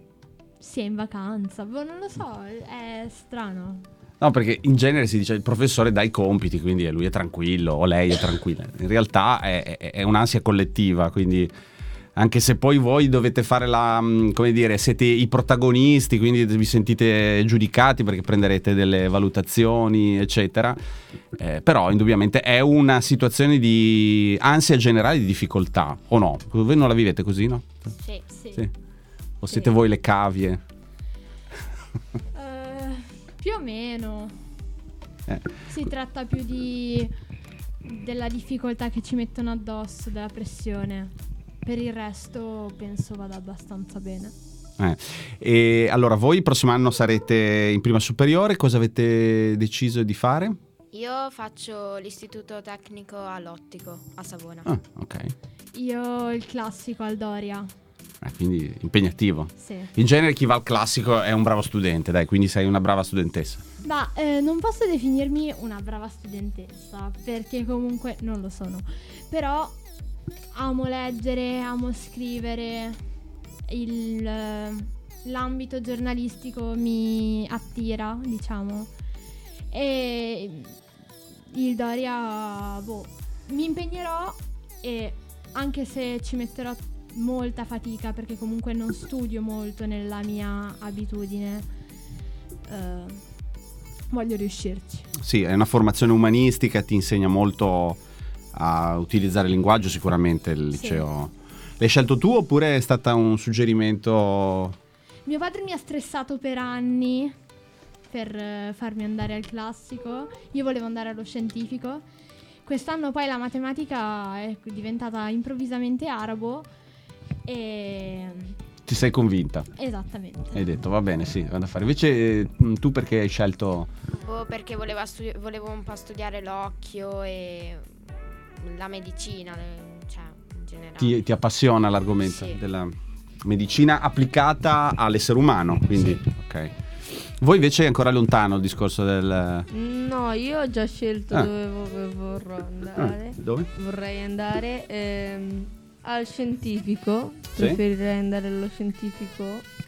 sia in vacanza. Boh, non lo so, è strano. No, perché in genere si dice il professore dà i compiti, quindi eh, lui è tranquillo o lei è tranquilla. In realtà è, è- è un'ansia collettiva, quindi anche se poi voi dovete fare la, mh, come dire, siete i protagonisti, quindi vi sentite giudicati perché prenderete delle valutazioni, eccetera. Eh, però indubbiamente è una situazione di ansia generale di difficoltà, o no? Voi non la vivete così, no? Sì. Sì. O siete voi le cavie? Eh, più o meno. Eh. Si tratta più di della difficoltà che ci mettono addosso, della pressione. Per il resto penso vada abbastanza bene. Eh, E allora voi il prossimo anno sarete in prima superiore, cosa avete deciso di fare? Io faccio l'istituto tecnico all'ottico a Savona. Ah, ok, Io il classico al Doria. Eh, quindi impegnativo. Sì. In genere chi va al classico è un bravo studente, dai, quindi sei una brava studentessa. Ma eh, non posso definirmi una brava studentessa, perché comunque non lo sono. Però amo leggere, amo scrivere, il, eh, l'ambito giornalistico mi attira, diciamo. E il Doria, boh, mi impegnerò e anche se ci metterò molta fatica, perché comunque non studio molto nella mia abitudine. eh, voglio riuscirci. Sì, è una formazione umanistica, ti insegna molto a utilizzare il linguaggio sicuramente il Sì. liceo. L'hai scelto tu oppure è stato un suggerimento? Mio padre mi ha stressato per anni per eh, farmi andare al classico. Io volevo andare allo scientifico. Quest'anno poi la matematica è diventata improvvisamente arabo e Ti sei convinta? esattamente. Hai detto, va bene, sì, vado a fare. Invece eh, tu perché hai scelto... Boh, perché voleva studi- volevo un po' studiare l'occhio e la medicina, le- cioè in generale. ti, ti appassiona l'argomento Sì. della medicina applicata all'essere umano. Quindi, ok. Voi invece è ancora lontano il discorso del... No, io ho già scelto Ah. dove vo- vorrò andare. Eh, dove? Vorrei andare ehm, al scientifico. Sì. Preferirei andare allo scientifico